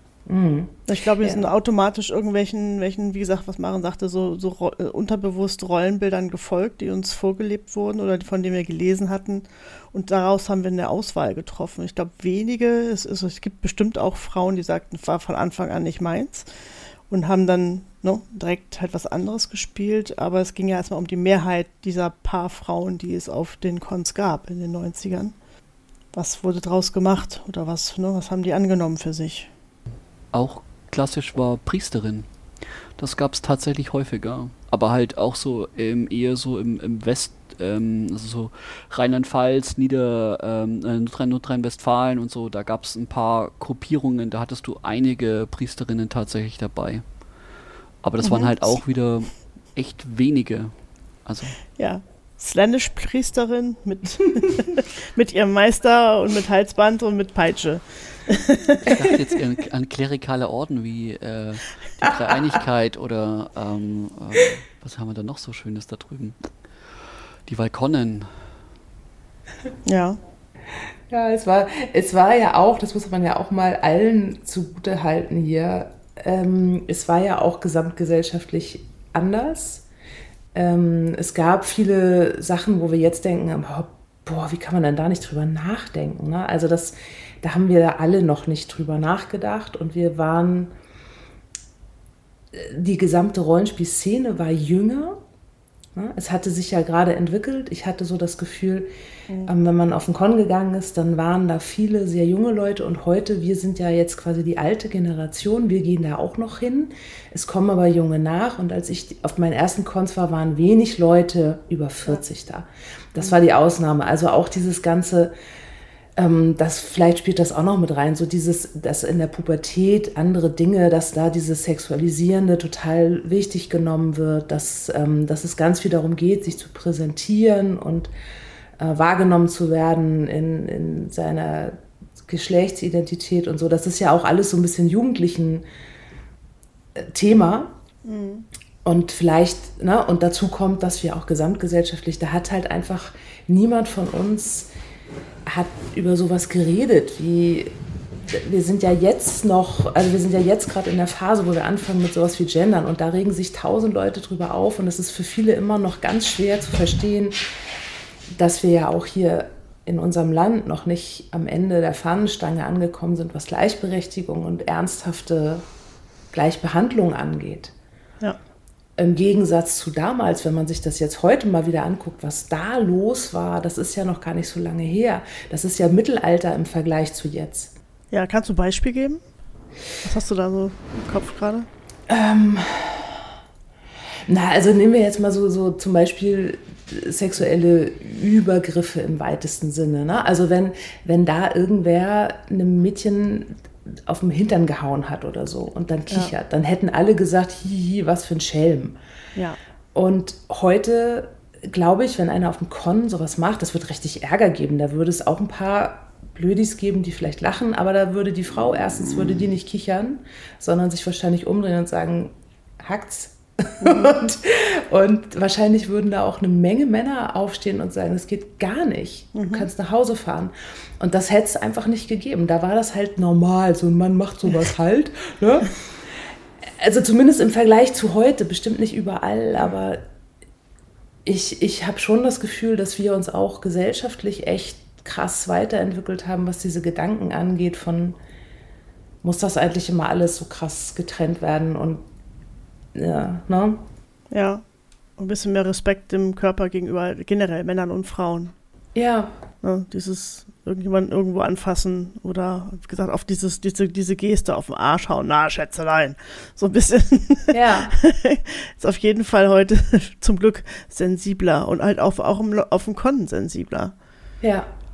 Mhm. Ich glaube, wir ja. sind automatisch irgendwelchen, welchen, wie gesagt, was Maren sagte, so, so äh, unterbewusst Rollenbildern gefolgt, die uns vorgelebt wurden oder von denen wir gelesen hatten. Und daraus haben wir eine Auswahl getroffen. Ich glaube, wenige, es, ist, es gibt bestimmt auch Frauen, die sagten, war von Anfang an nicht meins und haben dann ne, direkt halt was anderes gespielt. Aber es ging ja erstmal um die Mehrheit dieser paar Frauen, die es auf den Cons gab in den 90ern. Was wurde draus gemacht oder was, ne, was haben die angenommen für sich? Auch klassisch war Priesterin. Das gab es tatsächlich häufiger. Aber halt auch so ähm, eher so im, im West, ähm, also so Rheinland-Pfalz, Nieder, ähm, äh, Nordrhein-Westfalen und so, da gab es ein paar Gruppierungen, da hattest du einige Priesterinnen tatsächlich dabei. Aber das mhm. waren halt auch wieder echt wenige. Also. Ja. Slanish-Priesterin mit, mit ihrem Meister und mit Halsband und mit Peitsche. Ich dachte jetzt an, an klerikale Orden wie äh, die Dreieinigkeit oder ähm, äh, was haben wir da noch so Schönes da drüben? Die Balkonen. Ja. Ja, es war, es war ja auch, das muss man ja auch mal allen zugute halten hier, ähm, es war ja auch gesamtgesellschaftlich anders. Ähm, es gab viele Sachen, wo wir jetzt denken, boah, wie kann man denn da nicht drüber nachdenken? Ne? Also das, da haben wir alle noch nicht drüber nachgedacht und wir waren, äh, die gesamte Rollenspielszene war jünger es hatte sich ja gerade entwickelt. Ich hatte so das Gefühl, mhm. wenn man auf den Con gegangen ist, dann waren da viele sehr junge Leute und heute, wir sind ja jetzt quasi die alte Generation, wir gehen da auch noch hin. Es kommen aber junge nach und als ich auf meinen ersten Cons war, waren wenig Leute über 40 ja. da. Das war die Ausnahme. Also auch dieses ganze ähm, das vielleicht spielt das auch noch mit rein, so dieses, dass in der Pubertät andere Dinge, dass da dieses Sexualisierende total wichtig genommen wird, dass, ähm, dass es ganz viel darum geht, sich zu präsentieren und äh, wahrgenommen zu werden in, in seiner Geschlechtsidentität und so. Das ist ja auch alles so ein bisschen jugendlichen äh, Thema. Mhm. Und vielleicht, ne, und dazu kommt, dass wir auch gesamtgesellschaftlich, da hat halt einfach niemand von uns hat über sowas geredet, wie wir sind ja jetzt noch, also wir sind ja jetzt gerade in der Phase, wo wir anfangen mit sowas wie Gendern und da regen sich tausend Leute drüber auf und es ist für viele immer noch ganz schwer zu verstehen, dass wir ja auch hier in unserem Land noch nicht am Ende der Fahnenstange angekommen sind, was Gleichberechtigung und ernsthafte Gleichbehandlung angeht. Im Gegensatz zu damals, wenn man sich das jetzt heute mal wieder anguckt, was da los war, das ist ja noch gar nicht so lange her. Das ist ja Mittelalter im Vergleich zu jetzt. Ja, kannst du ein Beispiel geben? Was hast du da so im Kopf gerade? Ähm, na, also nehmen wir jetzt mal so, so zum Beispiel sexuelle Übergriffe im weitesten Sinne. Ne? Also wenn, wenn da irgendwer einem Mädchen auf dem Hintern gehauen hat oder so und dann kichert, ja. dann hätten alle gesagt, hihi, was für ein Schelm. Ja. Und heute glaube ich, wenn einer auf dem Con sowas macht, das wird richtig Ärger geben. Da würde es auch ein paar Blödis geben, die vielleicht lachen, aber da würde die Frau erstens würde die nicht kichern, sondern sich wahrscheinlich umdrehen und sagen, hackt's. Und, und, wahrscheinlich würden da auch eine Menge Männer aufstehen und sagen, das geht gar nicht. Du mhm. kannst nach Hause fahren. Und das hätte es einfach nicht gegeben. Da war das halt normal. So ein Mann macht sowas halt. Ne? Also zumindest im Vergleich zu heute, bestimmt nicht überall, aber ich, ich habe schon das Gefühl, dass wir uns auch gesellschaftlich echt krass weiterentwickelt haben, was diese Gedanken angeht von, muss das eigentlich immer alles so krass getrennt werden und ja, ne? Ja, ein bisschen mehr Respekt dem Körper gegenüber generell Männern und Frauen. Ja. Ne, dieses irgendjemanden irgendwo anfassen oder wie gesagt auf dieses diese diese Geste auf den Arsch hauen, na Schätzelein, so ein bisschen. Ja. ist auf jeden Fall heute zum Glück sensibler und halt auch auch im, auf dem Con sensibler. Ja.